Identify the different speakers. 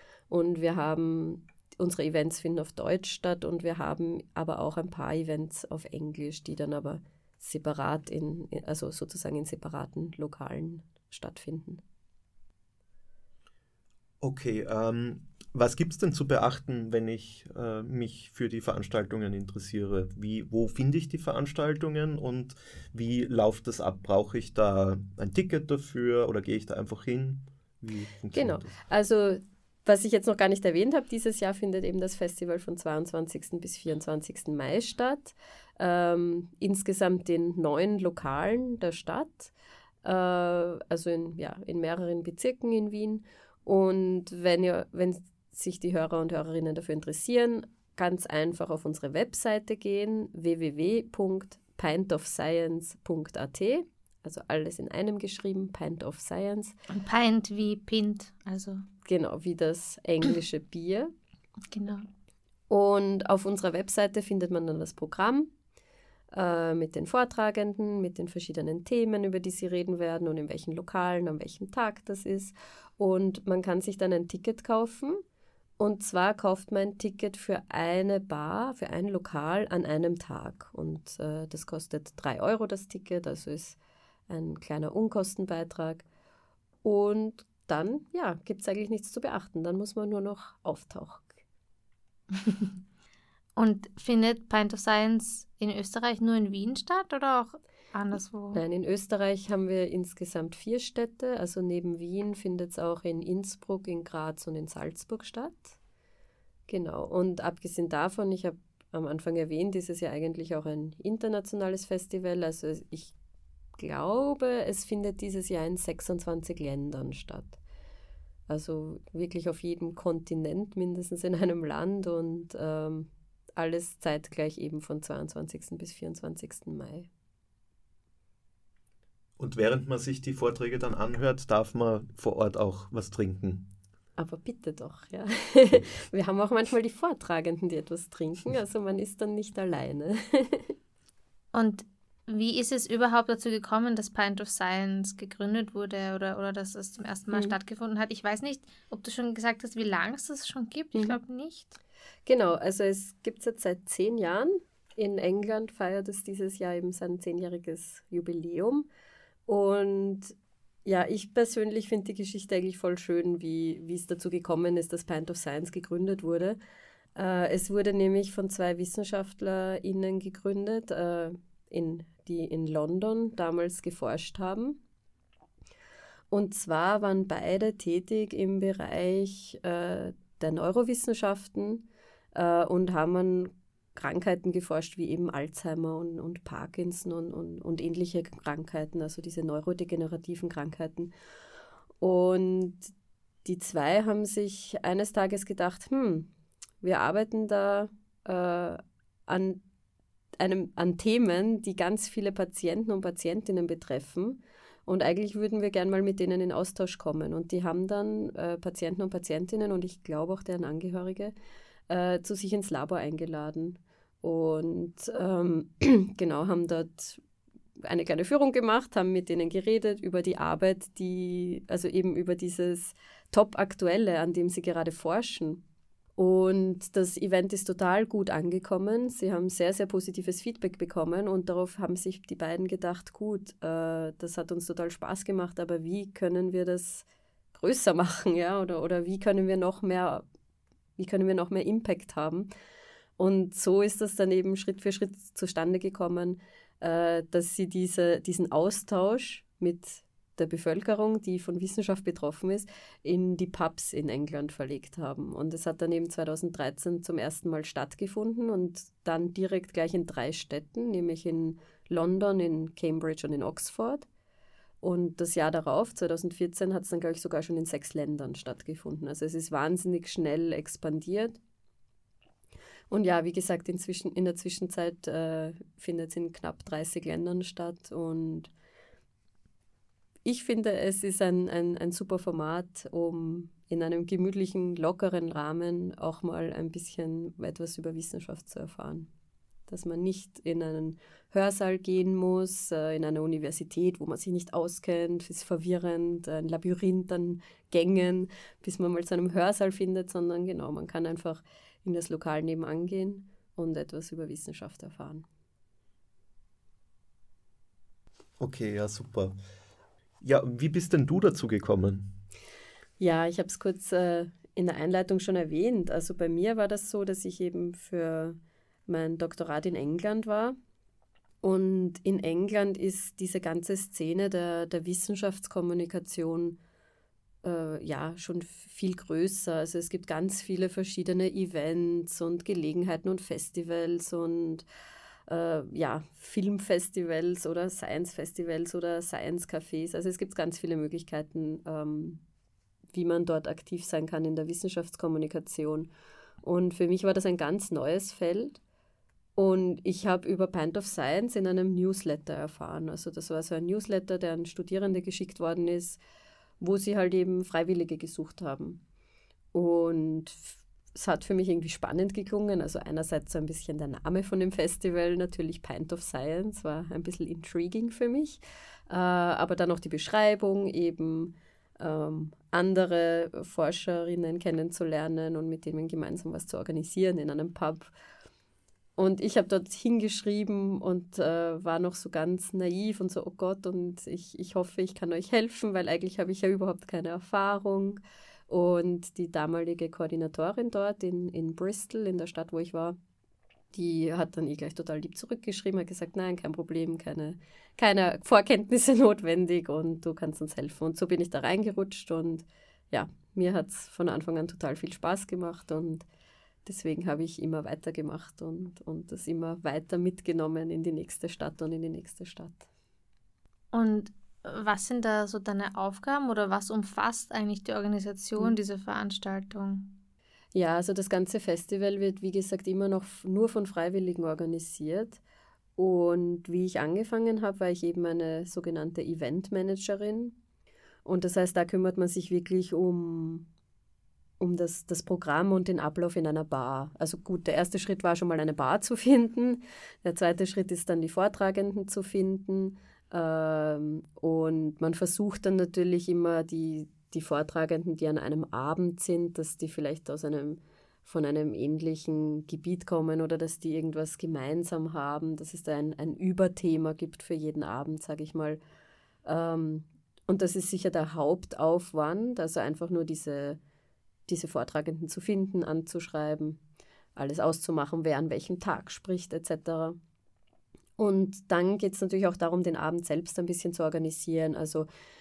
Speaker 1: und wir haben unsere Events finden auf Deutsch statt und wir haben aber auch ein paar Events auf Englisch, die dann aber separat in, also sozusagen in separaten Lokalen stattfinden.
Speaker 2: Okay, ähm, was gibt es denn zu beachten, wenn ich äh, mich für die Veranstaltungen interessiere? Wie, wo finde ich die Veranstaltungen und wie läuft das ab? Brauche ich da ein Ticket dafür oder gehe ich da einfach hin?
Speaker 1: genau, das? also was ich jetzt noch gar nicht erwähnt habe, dieses Jahr findet eben das Festival von 22. bis 24. Mai statt ähm, insgesamt in neun Lokalen der Stadt, äh, also in, ja, in mehreren Bezirken in Wien. Und wenn, ihr, wenn sich die Hörer und Hörerinnen dafür interessieren, ganz einfach auf unsere Webseite gehen, www.pintofscience.at. Also alles in einem geschrieben, Pint of Science.
Speaker 3: Und Pint wie Pint, also.
Speaker 1: Genau, wie das englische Bier.
Speaker 3: Genau.
Speaker 1: Und auf unserer Webseite findet man dann das Programm äh, mit den Vortragenden, mit den verschiedenen Themen, über die sie reden werden und in welchen Lokalen, an welchem Tag das ist. Und man kann sich dann ein Ticket kaufen. Und zwar kauft man ein Ticket für eine Bar, für ein Lokal an einem Tag. Und äh, das kostet 3 Euro das Ticket, also ist ein kleiner Unkostenbeitrag. Und dann, ja, gibt es eigentlich nichts zu beachten. Dann muss man nur noch auftauchen.
Speaker 3: Und findet Pint of Science in Österreich nur in Wien statt oder auch anderswo?
Speaker 1: Nein, in Österreich haben wir insgesamt vier Städte. Also neben Wien findet es auch in Innsbruck, in Graz und in Salzburg statt. Genau. Und abgesehen davon, ich habe am Anfang erwähnt, ist es ja eigentlich auch ein internationales Festival. Also ich glaube, es findet dieses Jahr in 26 Ländern statt. Also wirklich auf jedem Kontinent, mindestens in einem Land. Und ähm, alles zeitgleich eben von 22. bis 24. Mai.
Speaker 2: Und während man sich die Vorträge dann anhört, darf man vor Ort auch was trinken.
Speaker 1: Aber bitte doch, ja. Wir haben auch manchmal die Vortragenden, die etwas trinken, also man ist dann nicht alleine.
Speaker 3: Und wie ist es überhaupt dazu gekommen, dass Pint of Science gegründet wurde oder, oder dass es zum ersten Mal mhm. stattgefunden hat? Ich weiß nicht, ob du schon gesagt hast, wie lange es das schon gibt. Ich mhm. glaube nicht.
Speaker 1: Genau, also es gibt es jetzt seit zehn Jahren. In England feiert es dieses Jahr eben sein zehnjähriges Jubiläum. Und ja, ich persönlich finde die Geschichte eigentlich voll schön, wie, wie es dazu gekommen ist, dass Pint of Science gegründet wurde. Äh, es wurde nämlich von zwei WissenschaftlerInnen gegründet, äh, in, die in London damals geforscht haben. Und zwar waren beide tätig im Bereich äh, der Neurowissenschaften äh, und haben an Krankheiten geforscht, wie eben Alzheimer und, und Parkinson und, und, und ähnliche Krankheiten, also diese neurodegenerativen Krankheiten. Und die zwei haben sich eines Tages gedacht, hm, wir arbeiten da äh, an, einem, an Themen, die ganz viele Patienten und Patientinnen betreffen. Und eigentlich würden wir gern mal mit denen in Austausch kommen. Und die haben dann äh, Patienten und Patientinnen und ich glaube auch deren Angehörige äh, zu sich ins Labor eingeladen. Und ähm, genau, haben dort eine kleine Führung gemacht, haben mit denen geredet über die Arbeit, die, also eben über dieses Top-Aktuelle, an dem sie gerade forschen. Und das Event ist total gut angekommen. Sie haben sehr, sehr positives Feedback bekommen und darauf haben sich die beiden gedacht, gut, äh, das hat uns total Spaß gemacht, aber wie können wir das größer machen, ja? Oder, oder wie können wir noch mehr, wie können wir noch mehr Impact haben? Und so ist das dann eben Schritt für Schritt zustande gekommen, äh, dass sie diese, diesen Austausch mit der Bevölkerung, die von Wissenschaft betroffen ist, in die Pubs in England verlegt haben. Und es hat dann eben 2013 zum ersten Mal stattgefunden und dann direkt gleich in drei Städten, nämlich in London, in Cambridge und in Oxford. Und das Jahr darauf, 2014, hat es dann, glaube ich, sogar schon in sechs Ländern stattgefunden. Also es ist wahnsinnig schnell expandiert. Und ja, wie gesagt, inzwischen, in der Zwischenzeit äh, findet es in knapp 30 Ländern statt und ich finde, es ist ein, ein, ein super Format, um in einem gemütlichen, lockeren Rahmen auch mal ein bisschen etwas über Wissenschaft zu erfahren. Dass man nicht in einen Hörsaal gehen muss, äh, in eine Universität, wo man sich nicht auskennt, ist verwirrend, ein Labyrinth an Gängen, bis man mal zu einem Hörsaal findet, sondern genau, man kann einfach in das Lokal nebenan gehen und etwas über Wissenschaft erfahren.
Speaker 2: Okay, ja, super. Ja, wie bist denn du dazu gekommen?
Speaker 1: Ja, ich habe es kurz äh, in der Einleitung schon erwähnt. Also bei mir war das so, dass ich eben für mein Doktorat in England war. Und in England ist diese ganze Szene der, der Wissenschaftskommunikation äh, ja schon viel größer. Also es gibt ganz viele verschiedene Events und Gelegenheiten und Festivals und äh, ja, Filmfestivals oder Science-Festivals oder Science-Cafés. Also es gibt ganz viele Möglichkeiten, ähm, wie man dort aktiv sein kann in der Wissenschaftskommunikation. Und für mich war das ein ganz neues Feld. Und ich habe über Pint of Science in einem Newsletter erfahren. Also das war so ein Newsletter, der an Studierende geschickt worden ist, wo sie halt eben Freiwillige gesucht haben. Und es hat für mich irgendwie spannend geklungen. Also einerseits so ein bisschen der Name von dem Festival, natürlich Pint of Science, war ein bisschen intriguing für mich. Äh, aber dann auch die Beschreibung, eben ähm, andere Forscherinnen kennenzulernen und mit denen gemeinsam was zu organisieren in einem Pub. Und ich habe dort hingeschrieben und äh, war noch so ganz naiv und so, oh Gott, und ich, ich hoffe, ich kann euch helfen, weil eigentlich habe ich ja überhaupt keine Erfahrung. Und die damalige Koordinatorin dort in, in Bristol, in der Stadt, wo ich war, die hat dann eh gleich total lieb zurückgeschrieben, hat gesagt, nein, kein Problem, keine, keine Vorkenntnisse notwendig und du kannst uns helfen. Und so bin ich da reingerutscht und ja, mir hat es von Anfang an total viel Spaß gemacht und deswegen habe ich immer weitergemacht und, und das immer weiter mitgenommen in die nächste Stadt und in die nächste Stadt.
Speaker 3: Und was sind da so deine Aufgaben oder was umfasst eigentlich die Organisation mhm. dieser Veranstaltung?
Speaker 1: Ja, also das ganze Festival wird, wie gesagt, immer noch nur von Freiwilligen organisiert. Und wie ich angefangen habe, war ich eben eine sogenannte Eventmanagerin. Und das heißt, da kümmert man sich wirklich um, um das, das Programm und den Ablauf in einer Bar. Also gut, der erste Schritt war schon mal eine Bar zu finden. Der zweite Schritt ist dann die Vortragenden zu finden. Ähm, und man versucht dann natürlich immer die, die Vortragenden, die an einem Abend sind, dass die vielleicht aus einem von einem ähnlichen Gebiet kommen oder dass die irgendwas gemeinsam haben, dass es da ein, ein Überthema gibt für jeden Abend, sage ich mal. Ähm, und das ist sicher der Hauptaufwand, also einfach nur diese, diese Vortragenden zu finden, anzuschreiben, alles auszumachen, wer an welchem Tag spricht etc. Und dann geht es natürlich auch darum, den Abend selbst ein bisschen zu organisieren. Also